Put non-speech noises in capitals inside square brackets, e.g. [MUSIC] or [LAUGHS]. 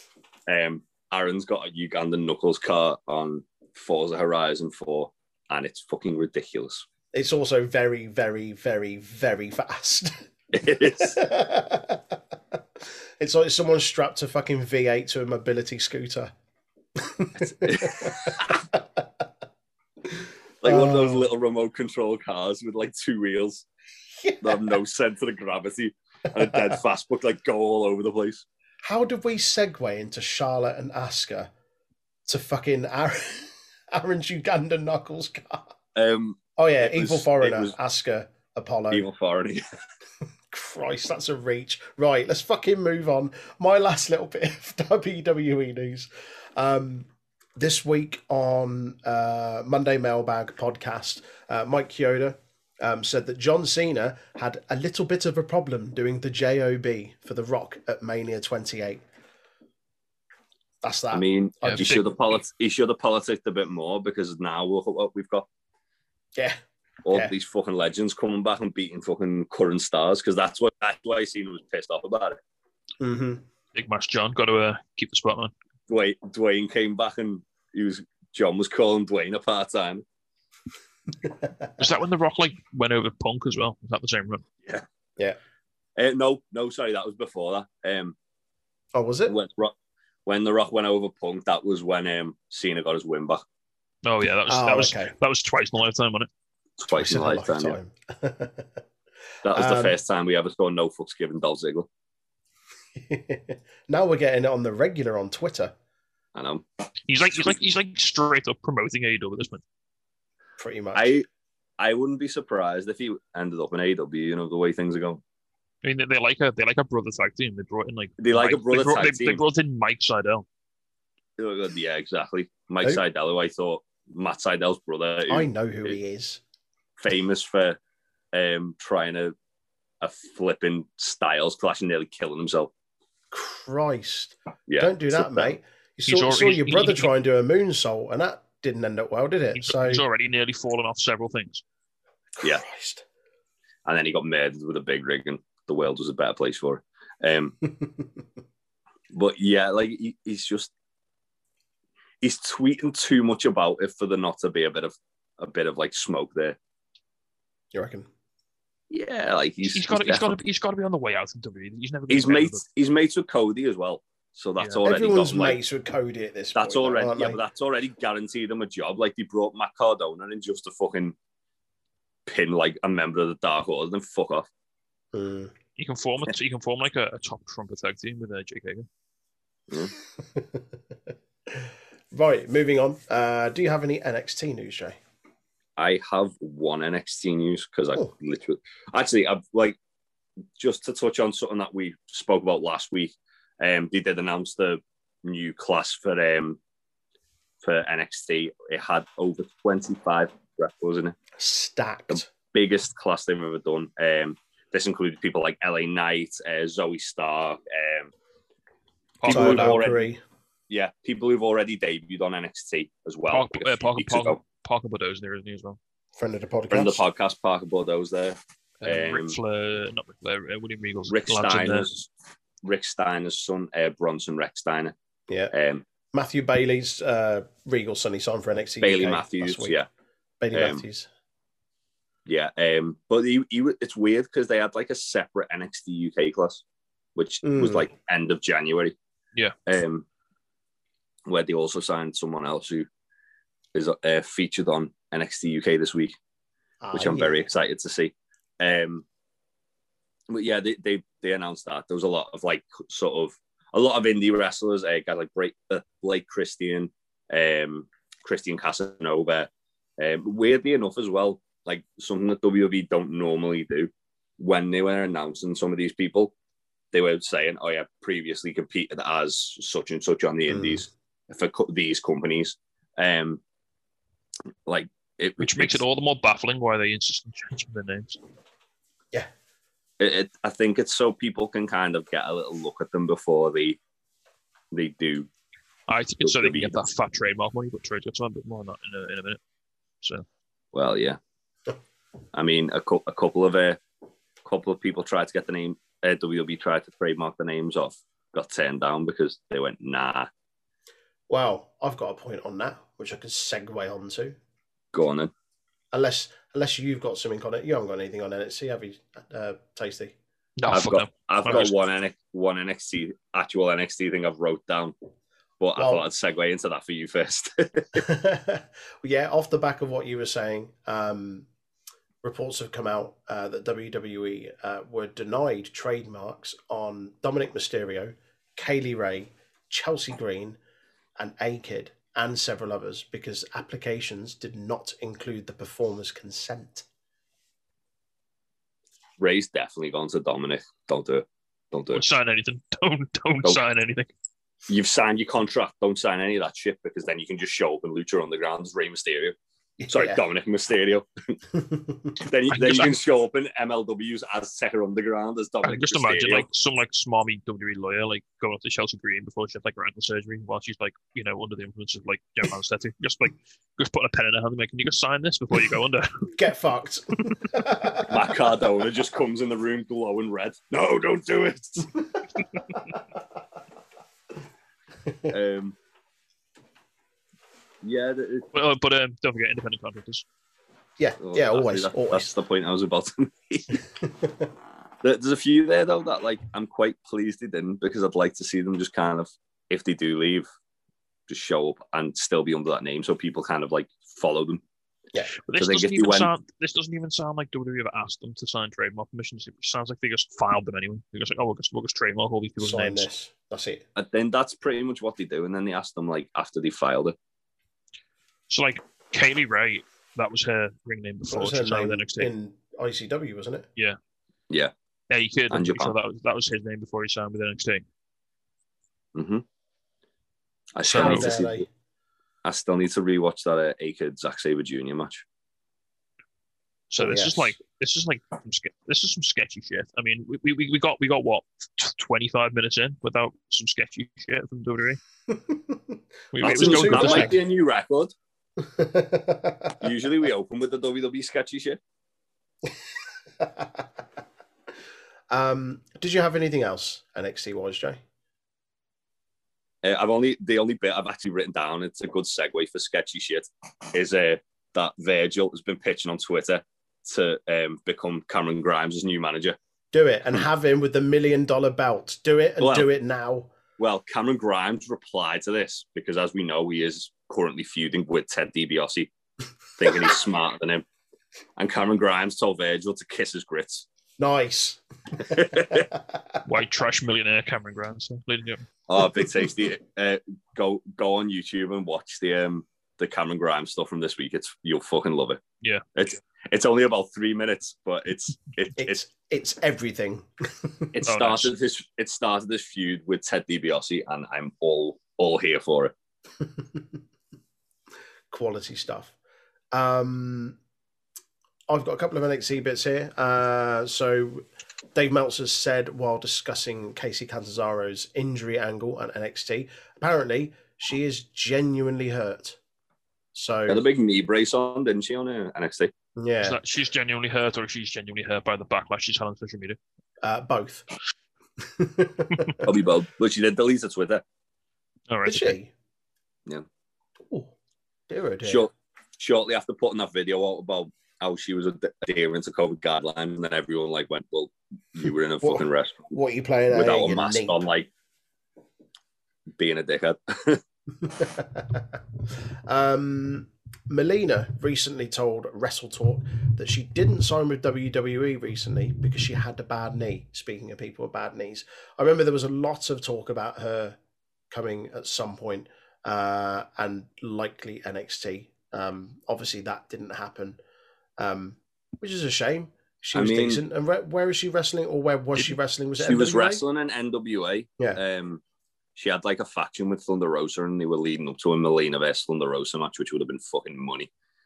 um, Aaron's got a Ugandan Knuckles car on Forza Horizon 4, and it's fucking ridiculous. [LAUGHS] it's also very, very, very, very fast. [LAUGHS] It's, it's like someone strapped a fucking V8 to a mobility scooter. like one of those Oh. little remote control cars with like two wheels [LAUGHS] that have no center of gravity and a dead fast book, like go all over the place. How did we segue into Charlotte and Asuka to fucking [LAUGHS] Aaron, Aaron's Uganda Knuckles car? Um, Oh, yeah, It was- Evil Foreigner, it was- Asuka, Apollo. Evil Foreign. Christ, that's a reach. Right, let's fucking move on. My last little bit of [LAUGHS] WWE news. Um, this week on uh, Monday Mailbag podcast, uh, Mike Chioda um, said that John Cena had a little bit of a problem doing the JOB for The Rock at Mania 28. That's that. I mean, Yeah, he big- should have polit- he should have politicked a bit more because now look at what we've got. yeah. all Yeah. these fucking legends coming back and beating fucking current stars because that's what that's why Cena was pissed off about it. Mm-hmm. [LAUGHS] Big Mash John got to uh, keep the spot, man. Dwayne, Dwayne came back and he was John was calling Dwayne a part time. Was that when The Rock like went over Punk as well? Was that the same run? Uh, no, no, sorry, that was before that. Um, Oh, was it? when Rock, when the Rock went over Punk, that was when um Cena got his win back Oh yeah, that was Oh, that was okay. that was twice in a lifetime, wasn't twice in a lifetime. yeah. That was the Um, first time we ever saw no fucks given Dolph Ziggler. [LAUGHS] now we're getting it on the regular on Twitter. I know. it? He's like he's like he's like straight up promoting AEW at this point. Pretty much. I I wouldn't be surprised if he ended up in AW. You know the way things are going. I mean, they, they like a they like a brother tag team. They brought in like They like a Mike- brother they brought, tag they, team. they brought in Mike Seidel. Oh, God, Yeah, exactly. Mike Who? Seidel, who I thought Matt Seidel's brother, who I know who he is. famous for um, trying a, a flipping styles clash and nearly killing himself. Christ. Yeah, Don't do so that, mate. You He's saw, al- saw your [LAUGHS] he's- brother he- try and do a moonsault, and that didn't end up well, did it? He's, So, he's already nearly fallen off several things. Yeah. Christ. [LAUGHS] And then he got murdered with a big rig, and the world was a better place for it. Um, but yeah, like he, he's just he's tweeting too much about it for there not to be a bit of a bit of like smoke there. you reckon? Yeah, like he's he's got he's definitely- got he's got to be on the way out in WWE. He's never. gonna he's get over mates he's mates with Cody as well, so that's Yeah. already Everyone's got, like, mates with Cody at this point, That's though, already aren't yeah, they? but that's already guaranteed them a job. Like they brought Matt Cardona and just to fucking pin like a member of the Dark Order, then fuck off. Mm. the- He can form a, he can form like a, a top trumpet tag team with uh, Jake Hager. Hmm. [LAUGHS] Right, moving on. Uh, do you have any NXT news, Jay? I have one NXT news because I Oh. literally actually I've like just to touch on something that we spoke about last week. Um, they did announce the new class for um for NXT. It had over twenty five wrestlers in it. Stacked. biggest class they've ever done. Um, this included people like LA Knight, uh, Zoe Stark, um, People Tyler who've already- Valkyrie. yeah, people who've already debuted on NXT as well. Park, like a uh, few Parker weeks Parker ago. Parker Bordeaux's there, isn't he as well? Friend of the podcast. Friend of the podcast, Parker Bordeaux's there. Um, Ric Um, Flair, not Ric Flair, uh, William Regal's Rick lads in there. Steiner's, Rick Steiner's son, uh, Bronson Rex Steiner. Yeah. Um, Matthew Bailey's uh, Regal Sunny signed for NXT. Bailey UK last Matthews, week. yeah, Bailey Um, Matthews. yeah. Um, but he, he, w- it's weird because they had like a separate NXT UK class, which was Mm. like end of January. Yeah. Um, where they also signed someone else who is uh, featured on NXT UK this week. which Uh, Ah, I'm yeah. very excited to see. Um, but yeah, they, they they announced that there was a lot of like sort of a a lot of indie wrestlers, uh, guys like Blake, uh, Blake Christian, um, Christian Casanova. Um, weirdly enough, as well, like something that WWE don't normally do when they were announcing some of these people, they were saying, "Oh yeah, previously competed as such and such on the Hmm. Mm. Indies for co- these companies." Um, like it, which makes it all the more baffling why they insist on changing their names. it, it, I think it's so people can kind of get a little look at them before they they do. I think it's so they can get that fat trademark money, but trade gets on a bit more on that in a, in a minute. So Well, yeah. I mean, a, cou- a couple of a couple of people tried to get the name. Uh, WB tried to trademark the names off, got turned down because they went, "Nah, Well, I've got a point on that, which I could segue onto. go on then." Unless unless you've got something on it, you haven't got anything on NXT, have you, uh, Tasty? [LAUGHS] no, I've Oh, fuck got I've Fuck got it. one NX, one NXT actual NXT thing I've wrote down, but I Well- thought I'd segue into that for you first. [LAUGHS] yeah, off the back of what you were saying, um, reports have come out uh, that WWE uh, were denied trademarks on Dominic Mysterio, Kaylee Ray, Chelsea Green, and A Kid, and several others because applications did not include the performer's consent. Ray's definitely gone to Dominic. Don't do it. Don't do no, don't it. sign anything. [LAUGHS] Don't don't Nope. sign anything. You've signed your contract. Don't sign any of that shit because then you can just show up in Lucha Underground as Ray Mysterio. Sorry, Yeah. Dominic Mysterio. [LAUGHS] Then you, I then just- you can show up in MLWs as Second Underground as I can Dominic just Mysterio. imagine like some like smarmy WWE lawyer like going up to Chelsea Green before she had like her ankle surgery while she's like you know under the influence of like general anesthetic, just like just putting a pen in her hand and making you just sign this before you go under. [LAUGHS] Get fucked. [LAUGHS] Matt Cardona just comes in the room glowing red. No, don't do it. [LAUGHS] um, yeah, th- it- but, uh, but um, don't forget independent contractors. yeah, oh, yeah, that's- always, that- That's always. the point I was about to make. There- There's a few there though that like I'm quite pleased they didn't because I'd like to see them just kind of if they do leave, just show up and still be under that name so people kind of like follow them. But this So they doesn't get- even when- sound. This doesn't even sound like WWE ever asked them to sign trademark permissions. It sounds like they just filed them anyway. They just like, oh, we'll just, we'll just trademark all these people's Sign names. this. That's it. And then that's pretty much what they do. And then they ask them like after they filed it. So like Kaylee Ray, that was her ring name What before was she her signed with name NXT. in ICW, wasn't it? yeah, you could. I'm And pretty sure Japan. that was, that was his name before he signed with NXT. Mm-hmm. I So- still How need to dare see. they? [LAUGHS] I still need to rewatch that uh, Akid Zack Saber Junior match. So Oh, this yes. is like this is like some ske- this is some sketchy shit. I mean, we, we, we got we got what twenty five minutes in without some sketchy shit from WWE. We, That's it was a- going going to that good, back. might be a new record. yeah, Usually we open with the WWE sketchy shit. um, did you have anything else NXT wise, Jay? Uh, I've only the only bit I've actually written down. It's a good segue for sketchy shit. Is uh, that Virgil has been pitching on Twitter to um, become Cameron Grimes' new manager. Do it and have him with the million dollar belt. Do it and Well- do it now. Well, Cameron Grimes replied to this because, as we know, he is currently feuding with Ted DiBiase, thinking he's smarter than him. And Cameron Grimes told Virgil to kiss his grits. Nice. [LAUGHS] white trash millionaire Cameron Grant. So, ladies and gentlemen. Oh, big tasty! Uh, go go on YouTube and watch the um the Cameron Grimes stuff from this week. It's you'll fucking love it. Yeah. it's it's only about three minutes, but it's it it, It's it's everything. it Oh, nice. started this it started this feud with Ted DiBiase, and I'm all all here for it. Quality stuff. Um, I've got a couple of NXT bits here. Uh, so Dave Meltzer said while discussing Casey Cantanzaro's injury angle at NXT, apparently she is genuinely hurt. So Had a big knee brace on, didn't she, on uh, NXT? Is yeah, that she's genuinely hurt, or she's genuinely hurt by the backlash she's had on social media. uh, [LAUGHS] both. Probably both, but she did delete her Twitter. All right, Did she? Yeah. Oh, dear, oh dear. Short, shortly after putting that video out about how she was adhering to COVID guidelines, and then everyone like went, "Well, you were in a What- fucking rest What are you playing at? without you a mask neep? on, like being a dickhead." [LAUGHS] um, Melina recently told Wrestle Talk that she didn't sign with WWE recently because she had a bad knee. Speaking of people with bad knees, I remember there was a lot of talk about her coming at some point uh, and likely NXT. Um, obviously, that didn't happen, um, which is a shame. She I was mean- decent. And where, where is she wrestling, or where was she wrestling? Was it She was NWA? wrestling in NWA. Yeah. Um, she had like a faction with Thunder Rosa, and they were leading up to a Melina vs Thunder Rosa match, which would have been fucking money.